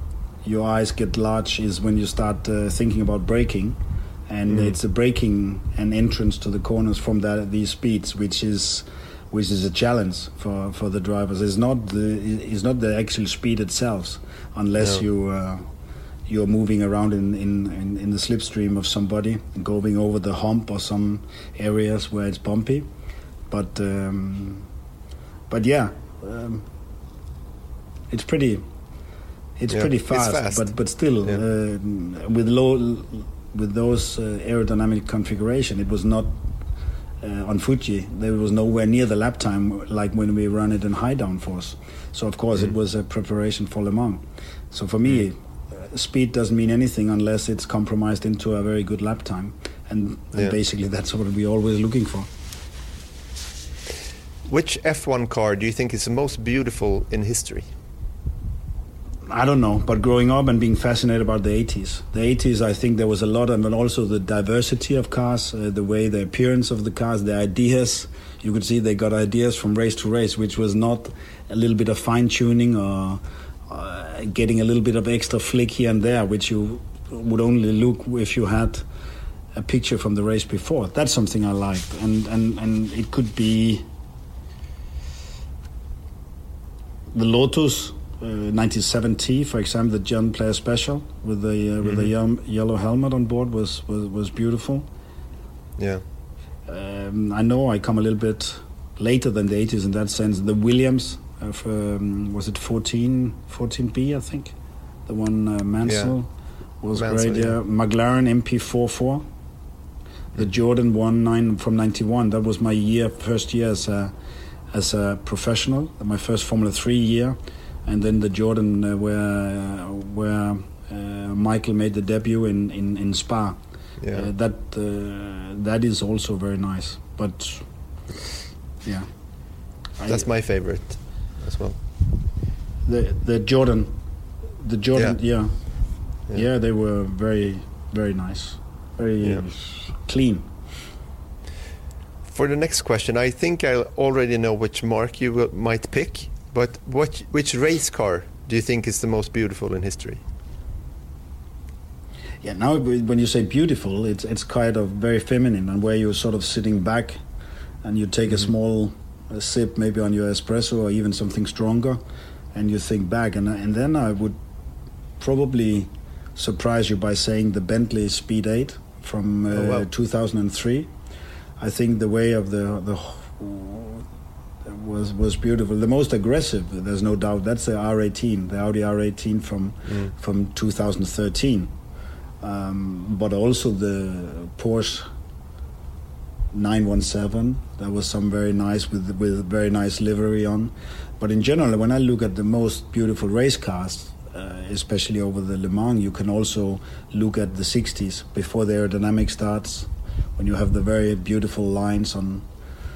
your eyes get large is when you start uh, thinking about braking. And Mm. it's the braking and entrance to the corners from that, these speeds, which is which is a challenge for, for the drivers. It's not the it's not the actual speed itself, unless No. you uh, you're moving around in, in, in, in the slipstream of somebody, going over the hump or some areas where it's bumpy. But um, but yeah, um, it's pretty it's Yeah, pretty it's fast, fast. but but still Yeah. uh, with low with those uh, aerodynamic configuration, it was not uh, on Fuji. There was nowhere near the lap time like when we run it in high downforce. So of course Mm. it was a preparation for Le Mans. So for me, uh, speed doesn't mean anything unless it's compromised into a very good lap time, and, and Yeah. basically that's what we're always looking for. Which F1 car do you think is the most beautiful in history? I don't know, but growing up and being fascinated about the 80s. The 80s, I think there was a lot, and also the diversity of cars, uh, the way the appearance of the cars, the ideas. You could see they got ideas from race to race, which was not a little bit of fine tuning or uh, getting a little bit of extra flick here and there, which you would only look if you had a picture from the race before. That's something I liked, and and and it could be the Lotus uh, 97T, for example, the John Player Special with the uh, with the yum- yellow helmet on board was was, was beautiful. Yeah. Um, I know I come a little bit later than the 80s in that sense. The Williams of um, was it 14 14B I think, the one uh, Mansell was Mansell, great. yeah. Yeah, McLaren MP44, the Jordan 19 from 91. That was my year, first year as a as a professional, my first Formula Three year, and then the Jordan uh, where where uh, Michael made the debut in in, in Spa. Yeah. Uh, that uh, that is also very nice, but yeah, I- That's my favorite as well. the the Jordan, the Jordan, yeah. Yeah. yeah, they were very very nice, very clean. For the next question, I think I already know which mark you will, might pick, but what, which race car do you think is the most beautiful in history? Yeah, now when you say beautiful, it's it's kind of very feminine, and where you're sort of sitting back, and you take a mm-hmm. small uh, sip, maybe on your espresso or even something stronger, and you think back, and and then I would probably surprise you by saying the Bentley Speed 8 from uh, Oh, wow. 2003. I think the way of the the was was beautiful. The most aggressive, there's no doubt. That's the R18, the Audi R18 from from 2013 um, but also the Porsche 917. That was some very nice with with very nice livery on. But in general, when I look at the most beautiful race cars, uh, especially over the Le Mans, you can also look at the 60s before the aerodynamic starts, when you have the very beautiful lines on